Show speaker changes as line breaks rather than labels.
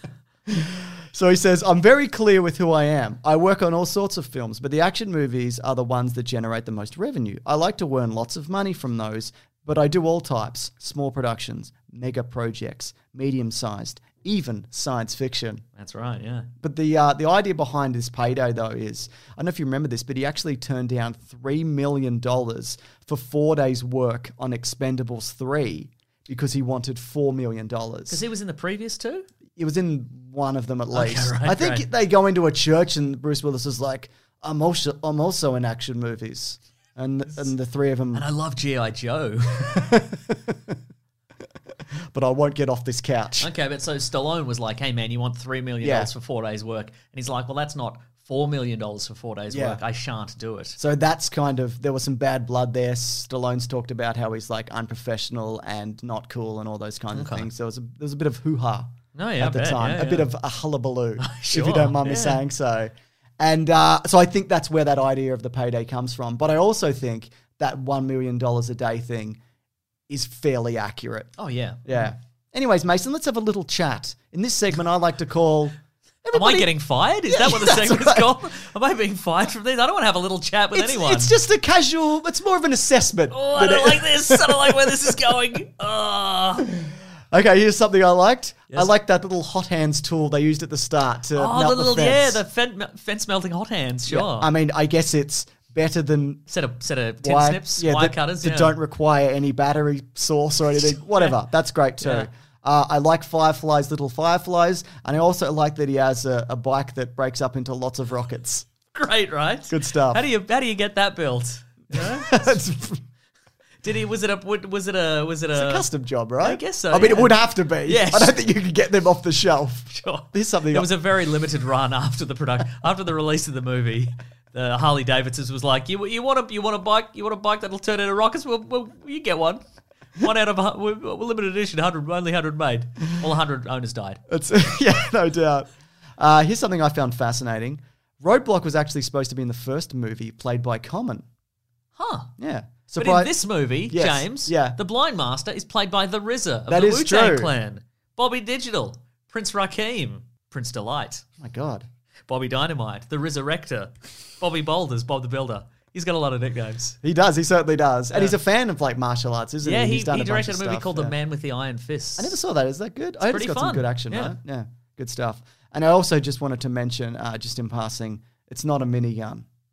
So he says, I'm very clear with who I am. I work on all sorts of films, but the action movies are the ones that generate the most revenue. I like to earn lots of money from those, but I do all types small productions, mega projects, medium sized, even science fiction.
That's right, yeah.
But the uh, the idea behind this payday though is I don't know if you remember this, but he actually turned down three million dollars for four days' work on Expendables three because he wanted four million
Because
dollars.
he was in the previous two?
It was in one of them at least.
right,
I think
right.
they go into a church and Bruce Willis is like, "I'm also I'm also in action movies," and and the three of them.
And I love G.I. Joe.
But I won't get off this couch.
okay, but so Stallone was like, hey, man, you want $3 million
Yeah.
for four days' work? And he's like, well, that's not $4 million for four days'
Yeah.
work. I shan't do it.
So that's kind of there was some bad blood there. Stallone's talked about how he's like unprofessional and not cool and all those kinds of things. So it was a, there was a bit of hoo ha
No, yeah, I
at the
bet.
time,
Yeah,
a bit
yeah.
of a hullabaloo, if
Sure,
you don't mind me
yeah.
saying so. And uh, so I think that's where that idea of the payday comes from. But I also think that one million dollars a day thing is fairly accurate.
Oh, yeah.
Yeah. Anyways, Mason, let's have a little chat in this segment. I like to call.
Am I
Everybody-
getting fired? Is that what the
that's
segment's
right.
called? Am I being fired from this? I don't want to have a little chat with
It's,
anyone.
it's just a casual. It's more of an assessment.
oh, I
than
don't
it-
like this. I don't like where this is going. Oh,
Okay, here's something I liked. I liked that little hot hands tool they used at the start to
oh
melt the,
the little yeah,
fence.
the fen- fence melting hot hands. Sure.
I mean, I guess it's better than
set of set of tin
wire-
snips,
yeah,
wire
that,
cutters.
that
yeah.
don't require any battery source or anything. Whatever, that's great too.
Yeah.
Uh, I like Firefly's little Fireflies, and I also like that he has a, a bike that breaks up into lots of rockets.
Great, right?
Good stuff.
How do you how do you get that built? You know?
That's
Did he? Was it a? Was it a? Was it a,
a custom job, right?
Uh, I guess so,
I mean, it
yeah.
would have to be.
Yes.
I don't think you could get them off the shelf.
Sure.
There's something.
It was a very limited run after the product after the release of the movie. The Harley Davidsons was like, you you want a you want a bike you want a bike that'll turn into rockets? Well, well you get one. One out of a hu- we- we- limited edition, hundred only hundred made. All hundred owners died.
It's yeah, no doubt. Uh, here's something I found fascinating. Roadblock was actually supposed to be in the first movie, played by Common.
Huh.
Yeah. So
But
by-
in this movie,
Yes,
James,
yeah.
the blind master is played by the RZA of
That
the
is
Wu Tang
true.
Clan, Bobby Digital, Prince Rakim, Prince Delight,
oh my God.
Bobby Dynamite, the Resurrector, Bobby Boulders, Bob the Builder. He's got a lot of nicknames.
He does. He certainly does. And he's a fan of like martial arts, isn't
Yeah,
he?
he,
He's done
he
a bunch
directed
of
a movie
stuff,
called
yeah.
The Man with the Iron Fist.
I never saw that. Is that good? I heard
pretty
it's got
fun.
some good action,
Yeah.
right? Yeah, good stuff. And I also just wanted to mention, uh, just in passing, it's not a minigun.